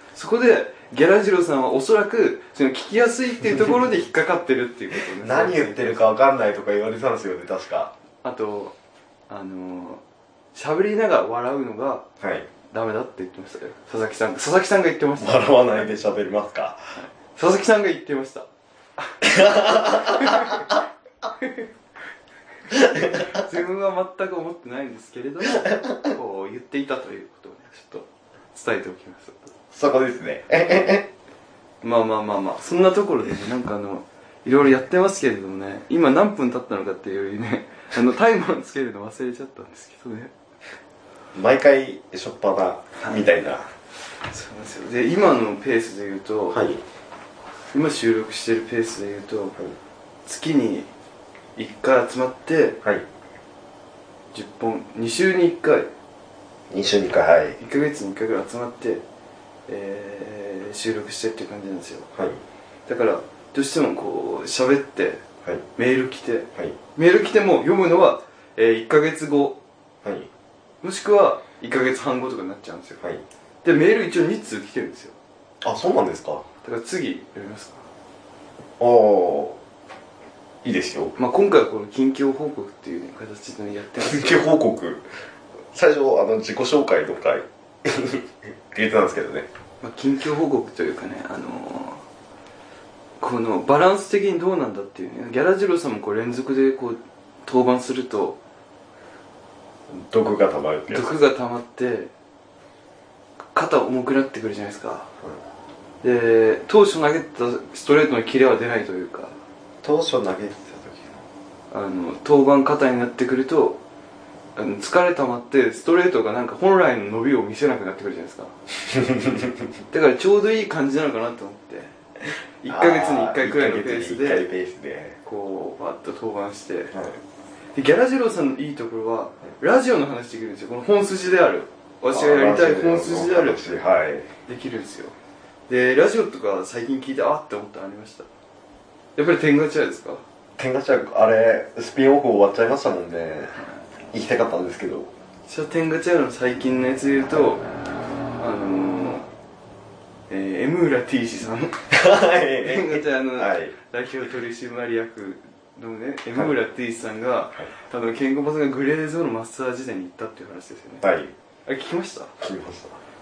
そこでギャラジロさんはおそらくその聞きやすいっていうところで引っかかってるっていうことをね何言ってるか分かんないとか言われてたんですよね、確か。あとあのー喋りながら笑うのがはい。ダメだって言ってましたよ佐々木さん佐々木さんが言ってました笑わないで喋りますか。佐々木さんが言ってました自分は全く思ってないんですけれどもこう言っていたということをねちょっと伝えておきますそこですね。えまあまあまあまあそんなところでねなんかあのいろいろやってますけれどもね今何分経ったのかっていうよりねあのタイマーつけるの忘れちゃったんですけどね毎回、しょっぱな、みたいな。そうなんですよで今のペースで言うと、はい。今収録してるペースで言うと、い月に1回集まってはい。 10本2週に1回2週に1回、はい。 1ヶ月に1回ぐらい集まって、えー収録してっていう感じなんですよはい。だからどうしてもこう喋ってはい。メール来てはい。メール来ても読むのは、え1ヶ月後はい。もしくは1ヶ月半後とかになっちゃうんですよはい。でメール一応2通来てるんですよあ、そうなんですかだから次やりますか、おー。いいですよ。まあ、今回はこの近況報告っていう、ね、形でやってます緊急報告。最初、あの、自己紹介の 回、入れてたんですけどね。まあ、近況報告というかね、あのーこのバランス的にどうなんだっていうねギャラジローさんもこう連続でこう登板すると毒が溜まるってやつ。毒が溜まって肩重くなってくるじゃないですか、で当初投げてたストレートのキレは出ないというか当初投げてた時あの登板肩になってくるとあの疲れ溜まってストレートがなんか本来の伸びを見せなくなってくるじゃないで すかだからちょうどいい感じなのかなと思って1ヶ月に1回くらいのペース1ヶ月でに1回ペースで。こうバッと登板してはい。でギャラジローさんのいいところはラジオの話できるんですよこの本筋である私がやりたい本筋であるはい。できるんですよでラジオとか最近聞いてあっって思ったのありましたやっぱり天狗チャですか天下ちゃん、あれ、スピンオフ終わっちゃいましたもんね。行きたかったんですけど。シャテンガチャーの最近のやつで言うとあのーえー、江村 T 氏 さんはい。テンガチャーの はい。代表取締役のね江村 T 氏さんが、あのケンコバさんがグレーゾーンのマッサージ店に行ったっていう話ですよね、はい。あれ聞きました 聞きまし